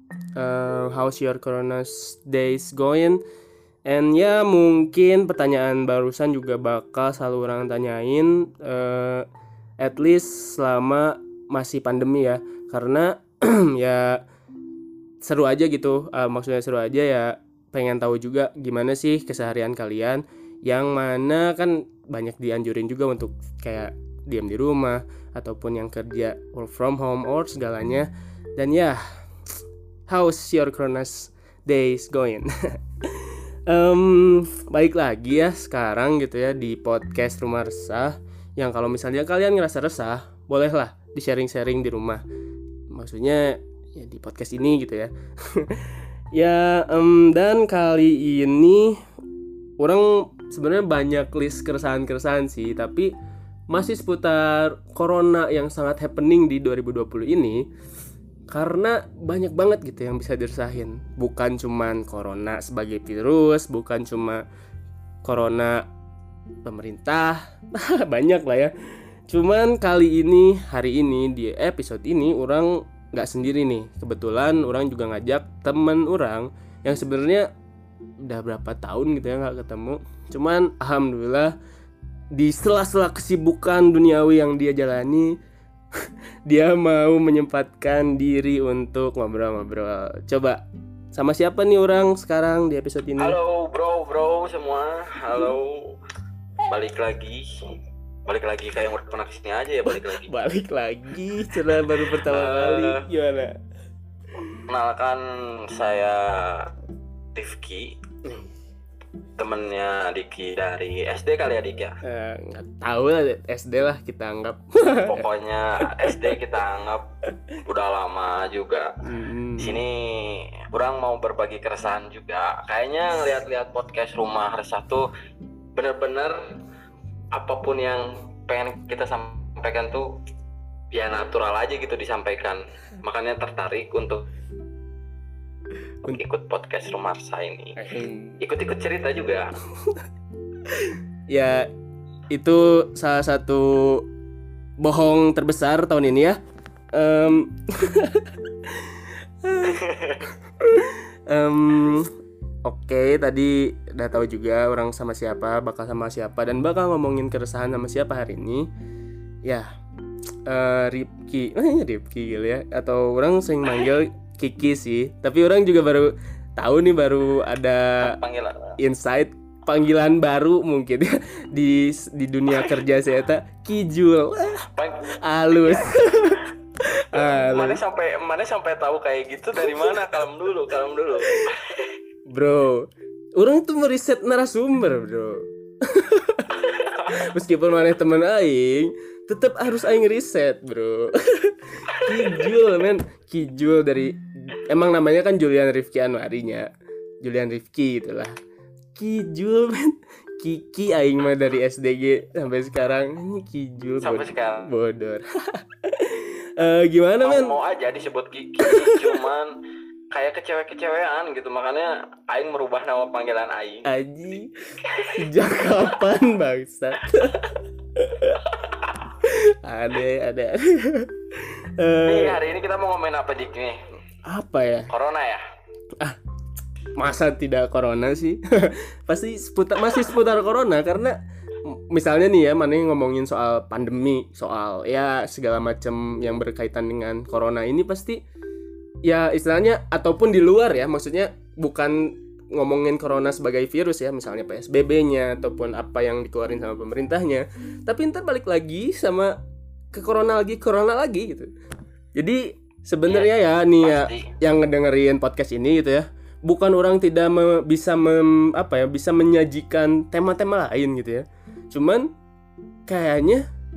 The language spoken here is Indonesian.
Uh, how's your Corona days going? And ya mungkin pertanyaan barusan juga bakal selalu orang tanyain. Uh, at least selama masih pandemi ya, karena ya seru aja gitu. Uh, maksudnya seru aja ya. Pengen tahu juga gimana sih keseharian kalian yang mana kan banyak dianjurin juga untuk kayak diam di rumah ataupun yang kerja work from home or segalanya. Dan ya how's your Kronos days going? Um, baik lagi ya sekarang gitu ya di podcast rumah resah yang kalau misalnya kalian ngerasa resah bolehlah di sharing-sharing di rumah. Maksudnya ya di podcast ini gitu ya. Ya um, dan kali ini orang sebenarnya banyak list keresahan-keresahan sih tapi masih seputar corona yang sangat happening di 2020 ini karena banyak banget gitu yang bisa diresahin. Bukan cuman corona sebagai virus bukan cuma corona pemerintah banyak lah ya. Cuman kali ini hari ini di episode ini orang nggak sendiri nih. Kebetulan orang juga ngajak temen orang yang sebenarnya udah berapa tahun gitu ya nggak ketemu. Cuman alhamdulillah di sela-sela kesibukan duniawi yang dia jalani dia mau menyempatkan diri untuk ngobrol-ngobrol. Coba sama siapa nih orang sekarang di episode ini? Halo bro bro semua. Halo. Balik lagi. Balik lagi kayak mau pernah ke sini aja ya balik lagi. Balik lagi cerah baru pertama uh, kali. Gimana? Kenalkan saya Rifki. Temennya Diki dari SD kali ya Dik ya? Eh, nggak tahu lah SD lah kita anggap. Pokoknya SD kita anggap udah lama juga. Hmm. sini kurang mau berbagi keresahan juga. Kayaknya lihat-lihat podcast rumah resah tuh bener-bener apa pun yang pengen kita sampaikan tuh ya natural aja gitu disampaikan. Makanya tertarik untuk ikut podcast rumah saya ini. Ikut-ikut cerita juga. Ya itu salah satu bohong terbesar tahun ini ya. Um, um, Oke, okay, tadi udah tahu juga orang sama siapa, bakal sama siapa, dan bakal ngomongin keresahan sama siapa hari ini. Ya, uh, Ripki, eh, Ripki gitu ya, atau orang sering manggil Kiki sih. Tapi orang juga baru tahu nih baru ada panggilan? insight panggilan baru mungkin ya di di dunia kerja saya tak kijul. Halus. Mana sampai mana sampai tahu kayak gitu dari mana? Kalem dulu kalem dulu. Bro orang tuh meriset narasumber bro. Meskipun mana teman aing tetap harus aing riset bro. Kijul men. Kijul dari emang namanya kan Julian Rifki Anwarinya. Julian Rifki itulah kijul men. Kiki aing mah dari SDG sampai sekarang. Ini kijul sampai bod sekarang. bodor. Uh, gimana men? Mau aja disebut Kiki cuman kayak kecewe-kecewean gitu. Makanya aing merubah nama panggilan aing. Aji sejak kapan bangsa ada ada uh, hari ini kita mau ngomongin apa dik nih apa ya? Corona ya? Ah masa tidak corona sih? Pasti seputar masih seputar corona karena misalnya nih ya mana yang ngomongin soal pandemi soal ya segala macam yang berkaitan dengan corona ini pasti ya istilahnya ataupun di luar ya maksudnya bukan ngomongin corona sebagai virus ya misalnya PSBB-nya ataupun apa yang dikeluarin sama pemerintahnya tapi ntar balik lagi sama ke corona lagi corona lagi gitu. Jadi sebenarnya ya, ya nih ya yang ngedengerin podcast ini gitu ya bukan orang tidak me, bisa mem, apa ya bisa menyajikan tema-tema lain gitu ya. Cuman kayaknya